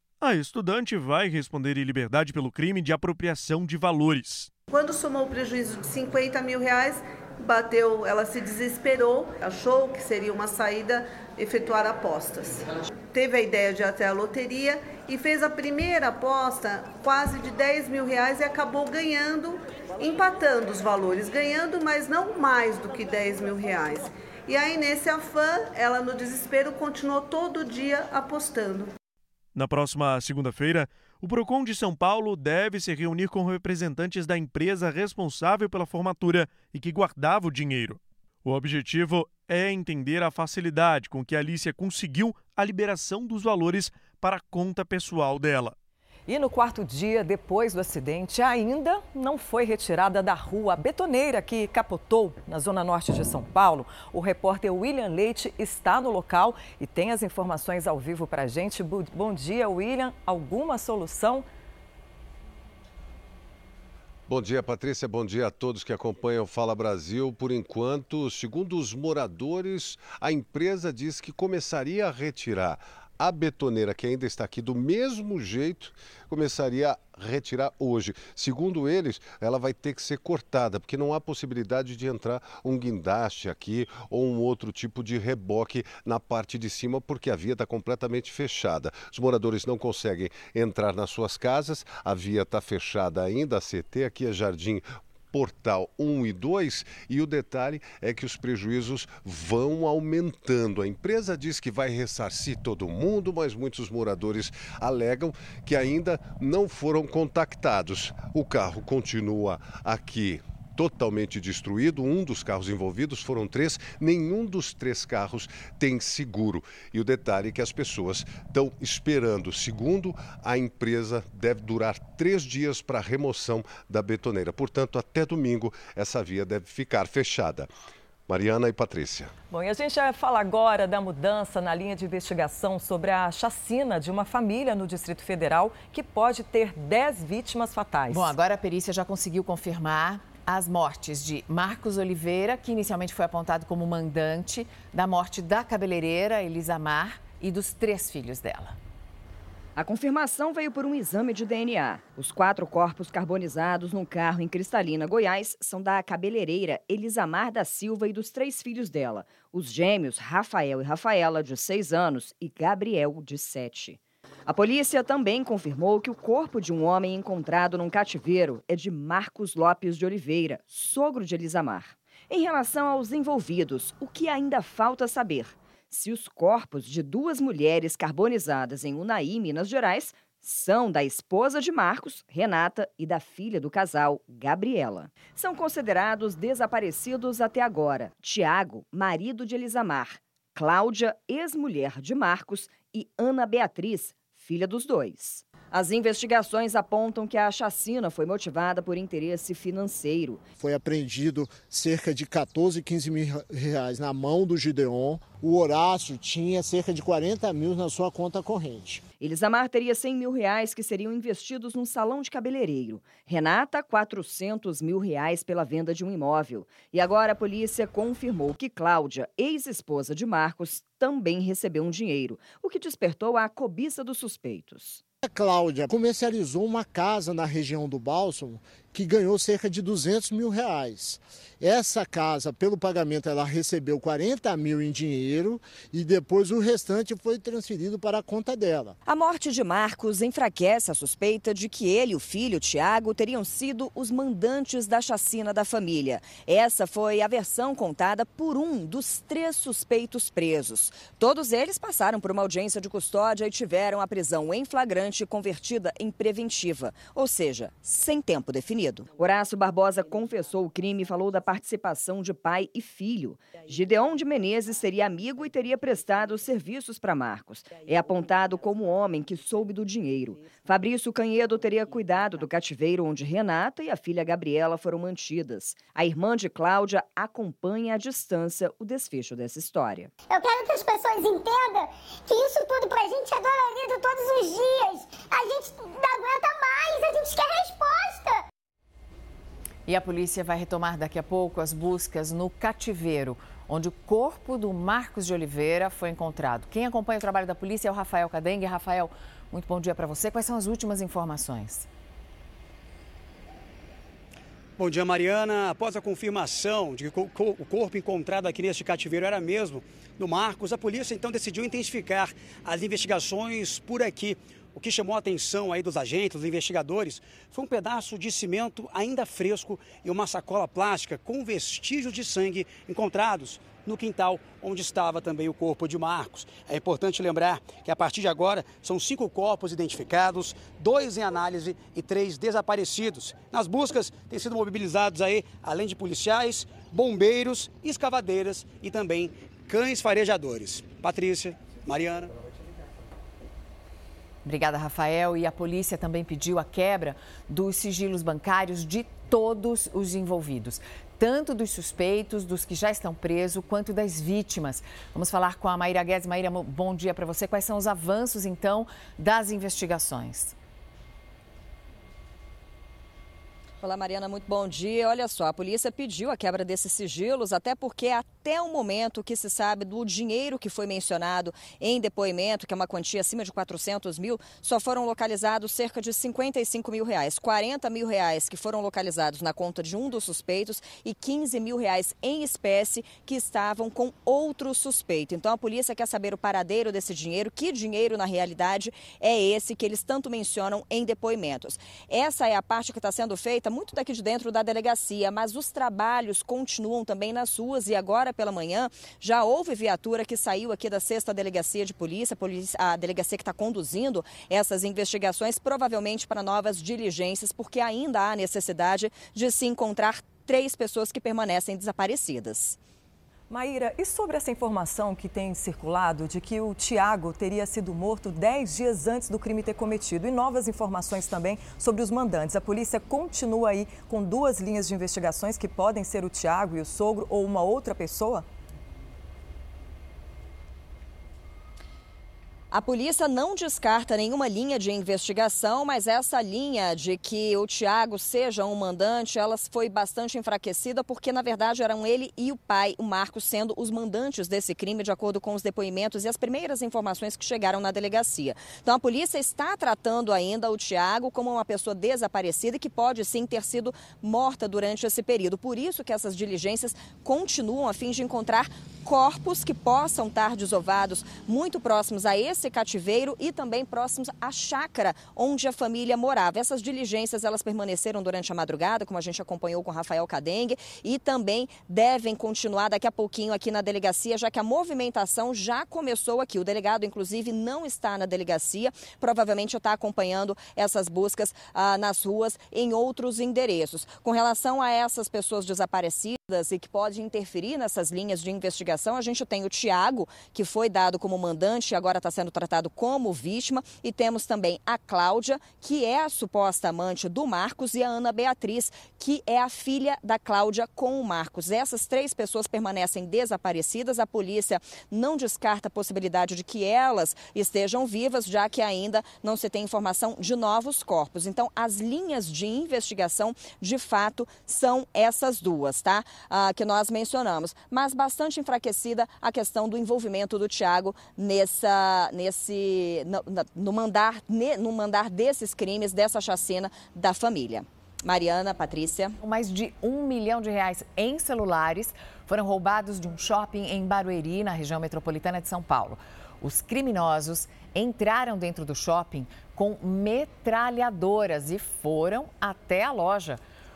A estudante vai responder em liberdade pelo crime de apropriação de valores. Quando somou o prejuízo de 50 mil reais, bateu, ela se desesperou, achou que seria uma saída efetuar apostas. Teve a ideia de ir até a loteria e fez a primeira aposta quase de 10 mil reais e acabou ganhando, empatando os valores, ganhando, mas não mais do que 10 mil reais. E aí, nesse afã, ela no desespero continuou todo dia apostando. Na próxima segunda-feira, o Procon de São Paulo deve se reunir com representantes da empresa responsável pela formatura e que guardava o dinheiro. O objetivo é entender a facilidade com que Alicia conseguiu a liberação dos valores para a conta pessoal dela. E no quarto dia depois do acidente, ainda não foi retirada da rua a betoneira que capotou na zona norte de São Paulo. O repórter William Leite está no local e tem as informações ao vivo para a gente. Bom dia, William. Alguma solução? Bom dia, Patrícia. Bom dia a todos que acompanham Fala Brasil. Por enquanto, segundo os moradores, a empresa diz que começaria a retirar a betoneira, que ainda está aqui do mesmo jeito, começaria a retirar hoje. Segundo eles, ela vai ter que ser cortada, porque não há possibilidade de entrar um guindaste aqui ou um outro tipo de reboque na parte de cima, porque a via está completamente fechada. Os moradores não conseguem entrar nas suas casas, a via está fechada ainda, a CT, aqui é Jardim Portal 1 e 2 e o detalhe é que os prejuízos vão aumentando. A empresa diz que vai ressarcir todo mundo, mas muitos moradores alegam que ainda não foram contactados. O carro continua aqui totalmente destruído. Um dos carros envolvidos foram três, nenhum dos três carros tem seguro. E o detalhe é que as pessoas estão esperando. Segundo a empresa, deve durar três dias para a remoção da betoneira. Portanto, até domingo, essa via deve ficar fechada. Mariana e Patrícia. Bom, e a gente vai falar agora da mudança na linha de investigação sobre a chacina de uma família no Distrito Federal que pode ter 10 vítimas fatais. Bom, agora a perícia já conseguiu confirmar as mortes de Marcos Oliveira, que inicialmente foi apontado como mandante da morte da cabeleireira Elisa Mar e dos três filhos dela. A confirmação veio por um exame de DNA. Os quatro corpos carbonizados num carro em Cristalina, Goiás, são da cabeleireira Elisamar da Silva e dos três filhos dela, os gêmeos Rafael e Rafaela, de seis anos, e Gabriel, de sete. A polícia também confirmou que o corpo de um homem encontrado num cativeiro é de Marcos Lopes de Oliveira, sogro de Elisamar. Em relação aos envolvidos, o que ainda falta saber? Se os corpos de duas mulheres carbonizadas em Unai, Minas Gerais, são da esposa de Marcos, Renata, e da filha do casal, Gabriela. São considerados desaparecidos até agora Tiago, marido de Elisamar, Cláudia, ex-mulher de Marcos, e Ana Beatriz, filha dos dois. As investigações apontam que a chacina foi motivada por interesse financeiro. Foi apreendido cerca de 14, 15 mil reais na mão do Gideon. O Horácio tinha cerca de 40 mil na sua conta corrente. Elisamar teria 100 mil reais que seriam investidos num salão de cabeleireiro. Renata, 400 mil reais pela venda de um imóvel. E agora a polícia confirmou que Cláudia, ex-esposa de Marcos, também recebeu um dinheiro, o que despertou a cobiça dos suspeitos. A Cláudia comercializou uma casa na região do Bálsamo que ganhou cerca de 200 mil reais. Essa casa, pelo pagamento, ela recebeu 40 mil em dinheiro e depois o restante foi transferido para a conta dela. A morte de Marcos enfraquece a suspeita de que ele e o filho, Tiago, teriam sido os mandantes da chacina da família. Essa foi a versão contada por um dos três suspeitos presos. Todos eles passaram por uma audiência de custódia e tiveram a prisão em flagrante convertida em preventiva, ou seja, sem tempo definido. Horácio Barbosa confessou o crime e falou da participação de pai e filho. Gideon de Menezes seria amigo e teria prestado serviços para Marcos. É apontado como homem que soube do dinheiro. Fabrício Canhedo teria cuidado do cativeiro onde Renata e a filha Gabriela foram mantidas. A irmã de Cláudia acompanha à distância o desfecho dessa história. Eu quero que as pessoas entendam que isso tudo pra gente é dolorido todos os dias. A gente não aguenta mais, a gente quer resposta. E a polícia vai retomar daqui a pouco as buscas no cativeiro, onde o corpo do Marcos de Oliveira foi encontrado. Quem acompanha o trabalho da polícia é o Rafael Cadengue. Rafael, muito bom dia para você. Quais são as últimas informações? Bom dia, Mariana. Após a confirmação de que o corpo encontrado aqui neste cativeiro era mesmo do Marcos, a polícia então decidiu intensificar as investigações por aqui. O que chamou a atenção aí dos agentes, dos investigadores, foi um pedaço de cimento ainda fresco e uma sacola plástica com vestígios de sangue encontrados no quintal onde estava também o corpo de Marcos. É importante lembrar que a partir de agora são cinco corpos identificados, dois em análise e três desaparecidos. Nas buscas têm sido mobilizados aí, além de policiais, bombeiros, escavadeiras e também cães farejadores. Patrícia, Mariana. Obrigada, Rafael. E a polícia também pediu a quebra dos sigilos bancários de todos os envolvidos, tanto dos suspeitos, dos que já estão presos, quanto das vítimas. Vamos falar com a Maíra Guedes. Maíra, bom dia para você. Quais são os avanços, então, das investigações? Olá, Mariana, muito bom dia. Olha só, a polícia pediu a quebra desses sigilos, até porque até o momento que se sabe do dinheiro que foi mencionado em depoimento, que é uma quantia acima de 400 mil, só foram localizados cerca de 55 mil reais. 40 mil reais que foram localizados na conta de um dos suspeitos e 15 mil reais em espécie que estavam com outro suspeito. Então a polícia quer saber o paradeiro desse dinheiro, que dinheiro na realidade é esse que eles tanto mencionam em depoimentos. Essa é a parte que está sendo feita muito daqui de dentro da delegacia, mas os trabalhos continuam também nas ruas e agora pela manhã já houve viatura que saiu aqui da sexta delegacia de polícia, a delegacia que está conduzindo essas investigações, provavelmente para novas diligências, porque ainda há necessidade de se encontrar três pessoas que permanecem desaparecidas. Maíra, e sobre essa informação que tem circulado de que o Tiago teria sido morto 10 dias antes do crime ter cometido e novas informações também sobre os mandantes? A polícia continua aí com duas linhas de investigações que podem ser o Tiago e o sogro ou uma outra pessoa? A polícia não descarta nenhuma linha de investigação, mas essa linha de que o Tiago seja um mandante, ela foi bastante enfraquecida porque, na verdade, eram ele e o pai, o Marcos, sendo os mandantes desse crime, de acordo com os depoimentos e as primeiras informações que chegaram na delegacia. Então, a polícia está tratando ainda o Tiago como uma pessoa desaparecida e que pode sim ter sido morta durante esse período. Por isso que essas diligências continuam a fim de encontrar corpos que possam estar desovados muito próximos a esse cativeiro e também próximos à chácara onde a família morava. Essas diligências elas permaneceram durante a madrugada, como a gente acompanhou com Rafael Cadengue, e também devem continuar daqui a pouquinho aqui na delegacia, já que a movimentação já começou aqui. O delegado, inclusive, não está na delegacia, provavelmente está acompanhando essas buscas ah, nas ruas em outros endereços. Com relação a essas pessoas desaparecidas, e que pode interferir nessas linhas de investigação. A gente tem o Tiago, que foi dado como mandante e agora está sendo tratado como vítima, e temos também a Cláudia, que é a suposta amante do Marcos, e a Ana Beatriz, que é a filha da Cláudia com o Marcos. Essas três pessoas permanecem desaparecidas. A polícia não descarta a possibilidade de que elas estejam vivas, já que ainda não se tem informação de novos corpos. Então, as linhas de investigação, de fato, são essas duas, tá? ah, que nós mencionamos, mas bastante a questão do envolvimento do Tiago nessa, nesse, no, no, mandar, no mandar desses crimes, dessa chacina da família. Mariana, Patrícia. Mais de um milhão de reais em celulares foram roubados de um shopping em Barueri, na região metropolitana de São Paulo. Os criminosos entraram dentro do shopping com metralhadoras e foram até a loja.